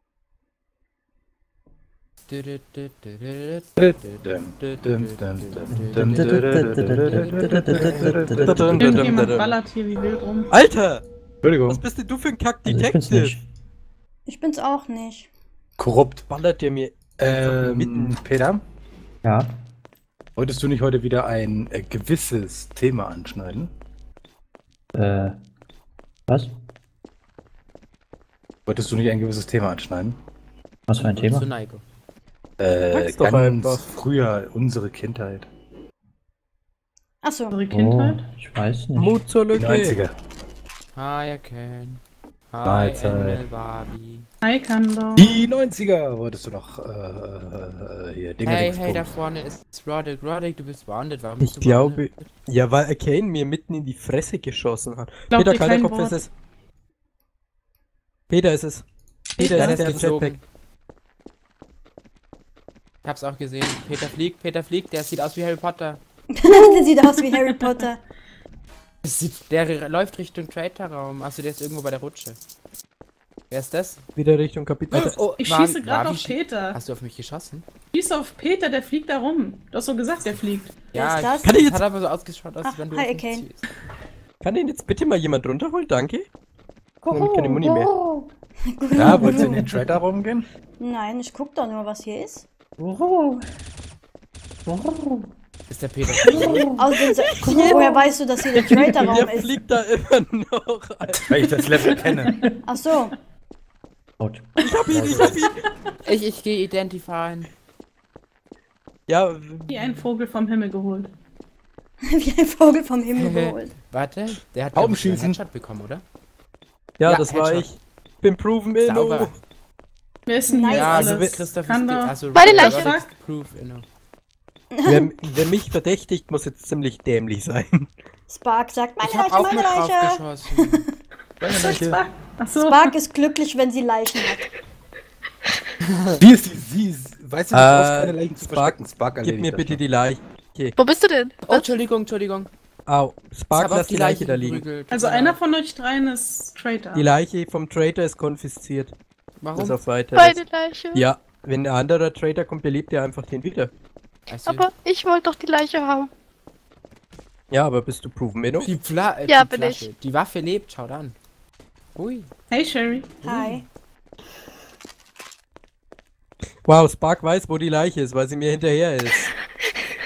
Irgendjemand ballert hier wie wild rum. Alter! Entschuldigung. Was bist denn du für ein Also ich bin's Kack-Detective? nicht. Ich bin's auch nicht. Korrupt. Ballert der mir Ähm, mitten. Peter, Ja. wolltest du nicht heute wieder ein äh, gewisses Thema anschneiden? Äh. Was? Wolltest du nicht ein gewisses Thema anschneiden? Was für ein Thema? Zu Neigo. Äh, ganz einfach. früher, unsere Kindheit. Achso. Unsere Oh, Kindheit. ich weiß nicht. Mut zur Die Lücke. 90er. Hi, Arcane. Hi, Mahlzeit. Hi, Kando. Die 90er wolltest du noch äh, äh, hier Dinge Hey, hey, da vorne ist Roddick. Roddick, du bist wounded. Warum bist Ich du glaube, ja, weil Kane mir mitten in die Fresse geschossen hat. Glaubt Peter, Kopf ist es. Peter ist es. Peter Ja, ist der geflogen. Jetpack. Ich hab's auch gesehen. Peter fliegt, Peter fliegt. Der sieht aus wie Harry Potter. der sieht aus wie Harry Potter. Der läuft Richtung Traitor-Raum. Achso, der ist irgendwo bei der Rutsche. Wer ist das? Wieder Richtung Kapitel. Alter, Oh, Ich schieße gerade auf Peter. Hast du auf mich geschossen? Schieß auf Peter, der fliegt da rum. Du hast so gesagt, der fliegt. Wer ist das? Kann ich jetzt- Hat aber so ausgeschaut, als Ach, wenn du hi, ziehst. kann den jetzt bitte mal jemand runterholen? Danke. Ich hab nämlich keine Muni mehr. Ja, wolltest du in den Trader rumgehen? Nein, ich guck doch nur, was hier ist. Woho? Woho? Ist der Peter. Woher weißt du, dass hier der Trader-Raum Der ist? fliegt da immer noch. Alter. Weil ich das Level kenne. Ach so. Gut. Ich hab ihn, ich hab ihn. Ich, ich gehe identifizieren. Ja, Wie ein Vogel vom Himmel geholt. Wie ein Vogel vom Himmel geholt. Warte, der hat einen. Headshot bekommen, oder? ja, Ja, das war Headshot. ich. Bin proven in. Sauber. Wer ist denn hier Nice. Ja, alles? also Christoph ist Kann ge- da- also Beide Robotics Leiche. Proof, inno. Wer, wer mich verdächtigt, muss jetzt ziemlich dämlich sein. Spark sagt, meine Ich Leiche, auch meine Leiche. Meine Leiche. So. Spark ist glücklich, wenn sie Leichen hat. Wie ist die? Sie ist, weißt du, du Äh, brauchst keine Leichen zu Spark. Spark Gib mir bitte schon. die Leiche. Wo bist du denn? Oh, Entschuldigung, Entschuldigung. Au. Ich Spark, lass die Leiche da liegen. Also mir einer von euch dreien ist Traitor. Die Leiche vom Trader ist konfisziert. Bis Warum? auf weiteres. Beide Leiche. Ja, wenn ein anderer Trader kommt, belebt er einfach den wieder. Also, Aber ich wollte doch die Leiche haben. Ja, aber bist du proven, Menno? die Fla äh, Ja, die bin Flasche. Die Waffe lebt, schaut an. Ui. Hey Sherry. Hi. Wow, Spark weiß, wo die Leiche ist, weil sie mir hinterher ist.